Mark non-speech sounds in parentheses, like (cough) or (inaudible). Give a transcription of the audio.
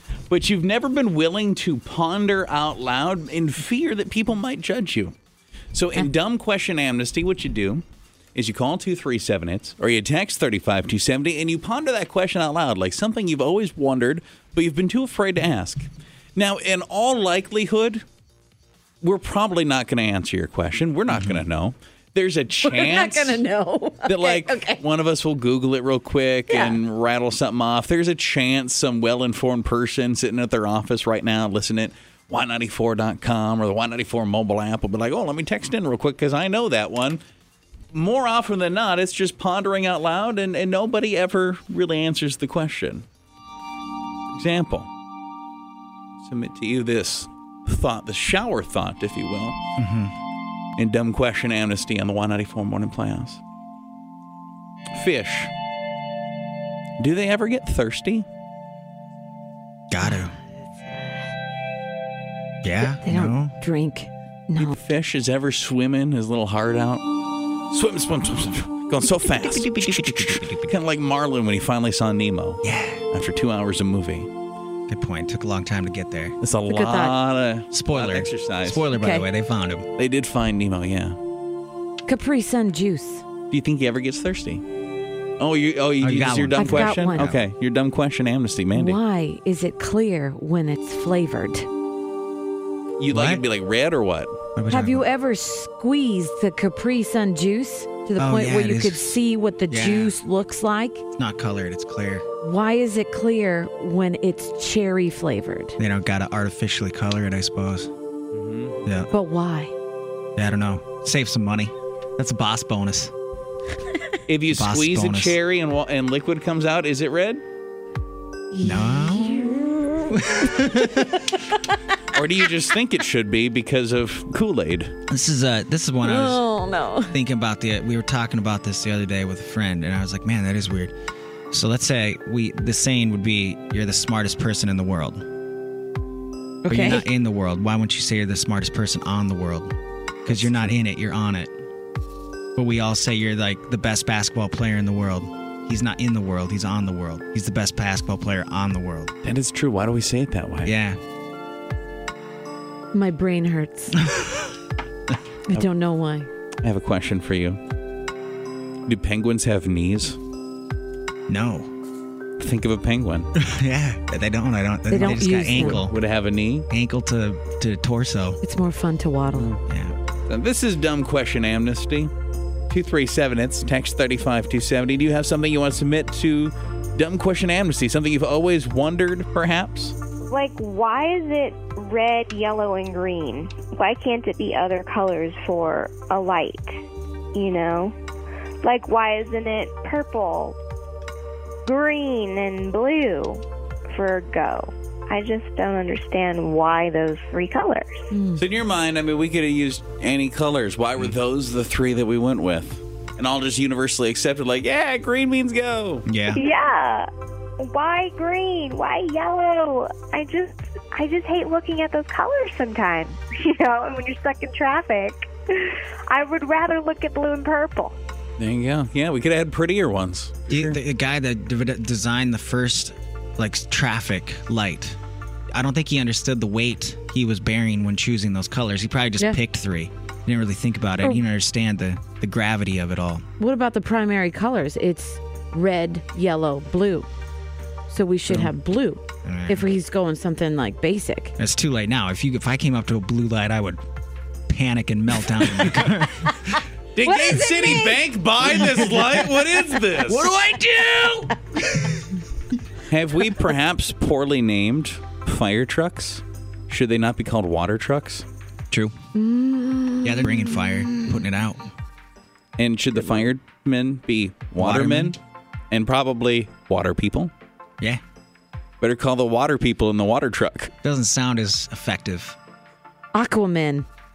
but you've never been willing to ponder out loud in fear that people might judge you. So, in Dumb Question Amnesty, what you do is you call 237 it's or you text 35270 and you ponder that question out loud, like something you've always wondered, but you've been too afraid to ask. Now, in all likelihood, we're probably not going to answer your question. We're not going to know. There's a Mm-hmm. (laughs) We're not chance gonna know. (laughs) Okay, that like okay. one of us will Google it real quick Yeah. and rattle something off. There's a chance some well-informed person sitting at their office right now listening to Y94.com or the Y94 mobile app will be like, oh, let me text in real quick because I know that one. More often than not, it's just pondering out loud and, and nobody ever really answers the question. For example, submit to you this thought, the shower thought, if you will, Mm-hmm. in Dumb Question Amnesty on the Y94 Morning Playhouse fish. Do they ever get thirsty? Gotta. Yeah. They no. don't drink. No. Fish is ever swimming his little heart out. Swim, swim, swim, swim. Going so fast. kind of like Marlin when he finally saw Nemo Yeah. after two hours of movie. Good point. Took a long time to get there. It's a good thought. lot of, lot Spoiler. of exercise. Spoiler, by Okay. the way, they found him. They did find Nemo, yeah. Capri Sun juice. Do you think he ever gets thirsty? Oh, you, oh, you, I've you got this is your one. dumb I've got question? one. Okay, your dumb question, Amnesty, Mandy. Why is it clear when it's flavored? You like it What? be like red or what? What are we Have talking you about? ever squeezed the Capri Sun juice to the Oh, point yeah, where it you is. could see what the Yeah. juice looks like? It's not colored. It's clear. Why is it clear when it's cherry flavored? They don't gotta artificially color it, I suppose. Yeah. But why? yeah. I don't know. Save some money. That's a boss bonus. If you Boss squeeze a bonus. cherry and, wa- and liquid comes out, is it red? No. or do you just think it should be because of Kool Aid? This is uh. This is one I was. Oh no. thinking about the we were talking about this the other day with a friend and i was like man that is weird so let's say we the saying would be you're the smartest person in the world but Okay. you're not in the world why wouldn't you say you're the smartest person on the world because you're not in it you're on it but we all say you're like the best basketball player in the world he's not in the world he's on the world he's the best basketball player on the world That is true. Why do we say it that way? yeah My brain (laughs) hurts. I don't know why. I have a question for you. Do penguins have knees? no (laughs) Think of a (laughs) penguin. yeah they don't i don't They don't just got use them. ankle Would it have a knee? ankle to to torso It's more fun to waddle. yeah Now, This is dumb question amnesty. 237 it's text 35270. Do you have something you want to submit to dumb question amnesty? Something you've always wondered perhaps? Like, why is it red, yellow, and green? Why can't it be other colors for a light? You know? Like, why isn't it purple, green, and blue for go? I just don't understand why those three colors. So in your mind, I mean, we could have used any colors. Why were those the three that we went with? And all just universally accepted like, yeah, green means go. yeah Yeah. Why green? Why yellow? I just I just hate looking at those colors sometimes, (laughs) you know, and when you're stuck in traffic. (laughs) I would rather look at blue and purple. There you go. Yeah, we could have had prettier ones. The, the, the guy that d- d- designed the first like s- traffic light, I don't think he understood the weight he was bearing when choosing those colors. He probably just Yeah. picked three. He didn't really think about it. He didn't understand the, the gravity of it all. What about the primary colors? It's red, yellow, blue. So we should Mm. have blue right. if he's going something like basic. It's too late now. If you if I came up to a blue light, I would panic and melt (laughs) down in my car. Did What does it City mean? Bank buy (laughs) this light? What is this? What do I do? Have we perhaps poorly named fire trucks? Should they not be called water trucks? True. Yeah, they're bringing fire, putting it out. And should the firemen be watermen? Watermen? And probably water people? Yeah, Better call the water people in the water truck. doesn't sound as effective. Aquaman.